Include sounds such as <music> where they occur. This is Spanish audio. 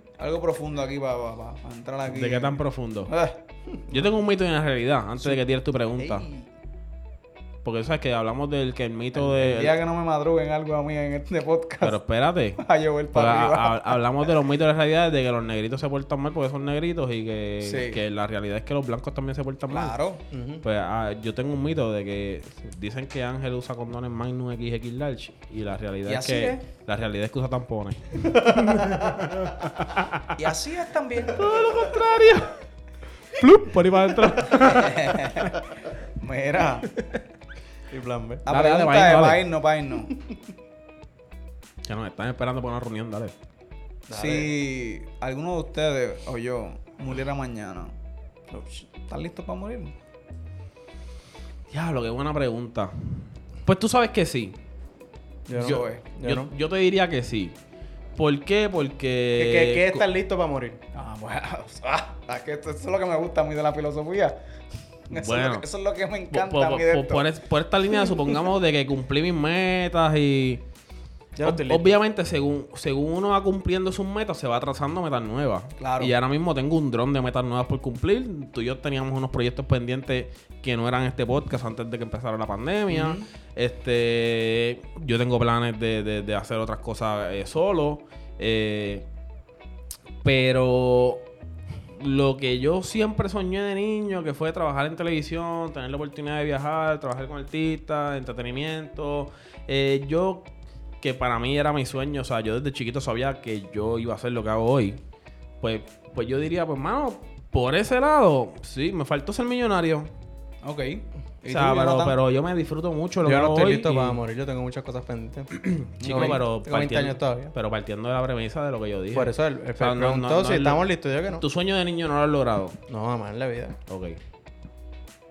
Algo profundo aquí para, entrar aquí. ¿De qué tan profundo? Ah, Yo tengo un mito en la realidad, antes de que tires tu pregunta. ey. Porque sabes que hablamos del que el mito de. El día que no me madruguen algo a mí en este podcast, Pero ah, espérate. <laughs> a llover Porque para arriba. ha- ha- hablamos de los mitos de la realidad, de que los negritos se portan mal porque son negritos y que, Sí. que la realidad es que los blancos también se portan mal. Claro. Ujú. Pues ah, yo tengo un mito de que dicen que Ángel usa condones Magnum XX Large y la realidad Y es así que es. la realidad es que usa tampones. <laughs> Y así es también. ¡Plup! Por ahí para <laughs> adentro. <laughs> Mira, Y plan B. la Dale, dale, pregunta pa' irnos, es dale. para irnos, para irnos. Ya nos están esperando para una reunión, dale. Dale. Si alguno de ustedes o yo muriera mañana, ¿están listos para morir? Diablo, qué buena pregunta. Pues tú sabes que sí. Yo no. Yo- güey. Yo Yo, eh, no. yo te diría que sí. ¿Por qué? ¿Qué, Porque. qué- qué estás listo para morir? Ah, bueno. <laughs> ah, es que esto, eso es lo que me gusta a mí de la filosofía. <laughs> Eso, es, Bueno. lo que, eso es lo que me Por, encanta por- a mí de por- esto. por es- por esta línea, supongamos de que cumplí mis metas y. Yo no Ob- estoy Pues, listo. Obviamente, según, según uno va cumpliendo sus metas, se va trazando metas nuevas. Claro. Y ahora mismo tengo un dron de metas nuevas por cumplir. Tú y yo teníamos unos proyectos pendientes que no eran este podcast antes de que empezara la pandemia. Este, yo tengo planes de, de- de hacer otras cosas eh, solo. Eh, pero lo que yo siempre soñé de niño, que fue trabajar en televisión, tener la oportunidad de viajar, trabajar con artistas, entretenimiento. eh, yo, que para mí era mi sueño, o sea, yo desde chiquito sabía que yo iba a hacer lo que hago hoy. Pues, pues yo diría, pues, mano, por ese lado, sí, me faltó ser millonario. Ok. ¿Y O tú, sea, pero, Jonathan? pero yo me disfruto mucho lo Yo que no hago estoy hoy listo y- para morir. Yo tengo muchas <clears throat> cosas pendientes. Chico, No, pero, tengo 20 años todavía. pero partiendo de la premisa de lo que yo dije. Por eso el, el O sea, Ah, no- preguntó no- no si es lo- estamos listos. Yo que no. Tu sueño de niño no lo has logrado. No, mamá, en la vida. <laughs> Ok.